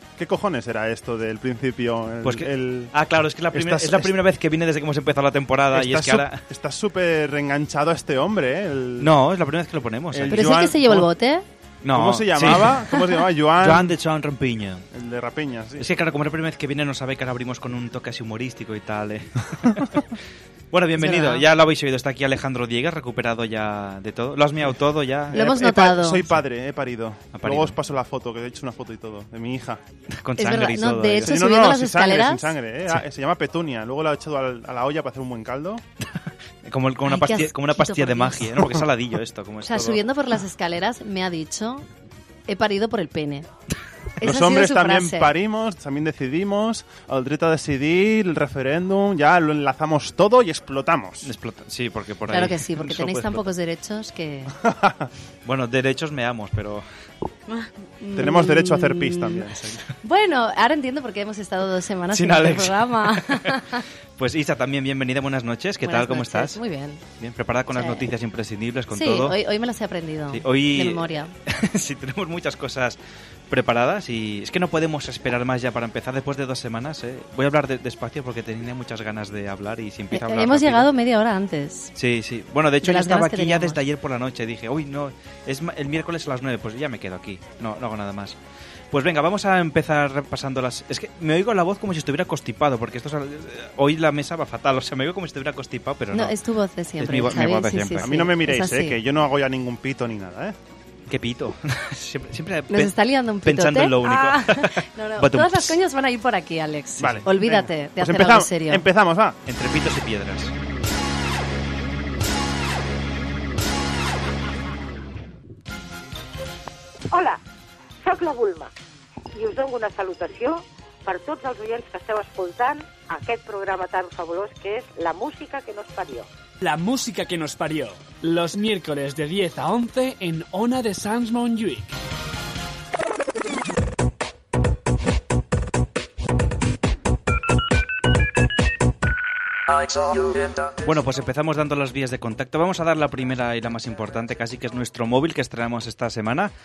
¿Qué cojones era esto del principio? El- pues que- el- ah, claro, es que la primer- Estás- es la es- primera vez que viene desde que hemos empezado la temporada y es estás que sup- ahora... estás súper enganchado a este hombre, ¿eh? El- No, es la primera vez que lo ponemos. eh. El- Pero es el Joan- que se llevó el ¿cómo- bote. No, ¿Cómo se sí. llamaba? ¿Cómo se llamaba? Joan, Joan de Joan Rampiño. el de Rapiña, sí. Es que claro, como es la primera vez que viene no sabe que ahora abrimos con un toque así humorístico y tal. eh. bueno, bienvenido. verdad. Ya lo habéis oído. Está aquí Alejandro Diegues, recuperado ya de todo. Lo has mirado todo ya. Eh, Lo hemos He- he pa- notado. Soy padre, he parido. Ha parido. Luego os paso la foto, que he hecho una foto y todo, de mi hija. Con Es sangre verdad, y no, todo. de eh. hecho- subiendo las sin sangre, sin escaleras. sangre. ¿eh? Ah, Se llama Petunia. Luego la he echado al- a la olla para hacer un buen caldo. Como, el- como una Ay, qué pastilla, como una asquito, pastilla por de Dios. magia, ¿no? Porque es saladillo esto. Como O es sea, todo. subiendo por las escaleras me ha dicho, he parido por el pene. Esa ha Los sido hombres su también frase. parimos, también decidimos. El derecho a decidir, el referéndum, ya lo enlazamos todo y explotamos. Explota- Sí, porque por ahí. Claro que sí, porque solo tenéis puede tan explotar. pocos derechos que... Bueno, derechos me amos, pero. Tenemos derecho a hacer pis Mm, también. Bueno, ahora entiendo por qué hemos estado dos semanas Sin sin, hacer Alex. programa. Pues Isa también, bienvenida, buenas noches. ¿Qué Buenas tal? ¿Cómo noches. estás? Muy bien. Bien, preparada con las Sí. noticias imprescindibles, con sí, todo. Hoy, hoy me las he aprendido Sí, hoy- de memoria. sí, tenemos muchas cosas preparadas y es que no podemos esperar más ya para empezar después de dos semanas. ¿eh? Voy a hablar de- despacio porque tenía muchas ganas de hablar y si empieza a Eh, hablar. hemos rápido- llegado media hora antes. Sí, sí. Bueno, de hecho De yo las estaba ganas que aquí ya teníamos. desde ayer por la noche. Dije, uy, no, es ma- el miércoles a las 9, pues ya me quedo aquí. No, no hago nada más. Pues venga, vamos a empezar repasando las... Es que me oigo la voz como si estuviera constipado, porque esto es al- eh, hoy la mesa va fatal. O sea, me oigo como si estuviera constipado, pero no, no. es tu voz de siempre. mi vo- mi Xavi, voz de sí, sí, siempre. sí, A mí no me es miréis, así. eh, que yo no hago ya ningún pito ni nada. ¿eh? Qué pito. siempre siempre Nos pe- está liando un pitote. pensando en lo único. Ah, no, no. Batum. Todas las coñas van a ir por aquí, Alex. Vale. Olvídate Venga. de Pues hacer empezam- algo serio. Empezamos, ah. va. Entre pitos y piedras. Hola, sóc la Bulma i us dono una salutació per tots els oients que esteu escoltant aquest programa tan fabulós que és La música que nos parió. La música que nos parió. Los miércoles de 10 a 11 en Ona de Sans Montjuic. Bueno, pues empezamos dando las vías de contacto. Vamos a dar la primera y la más importante, casi que es nuestro móvil que estrenamos esta semana,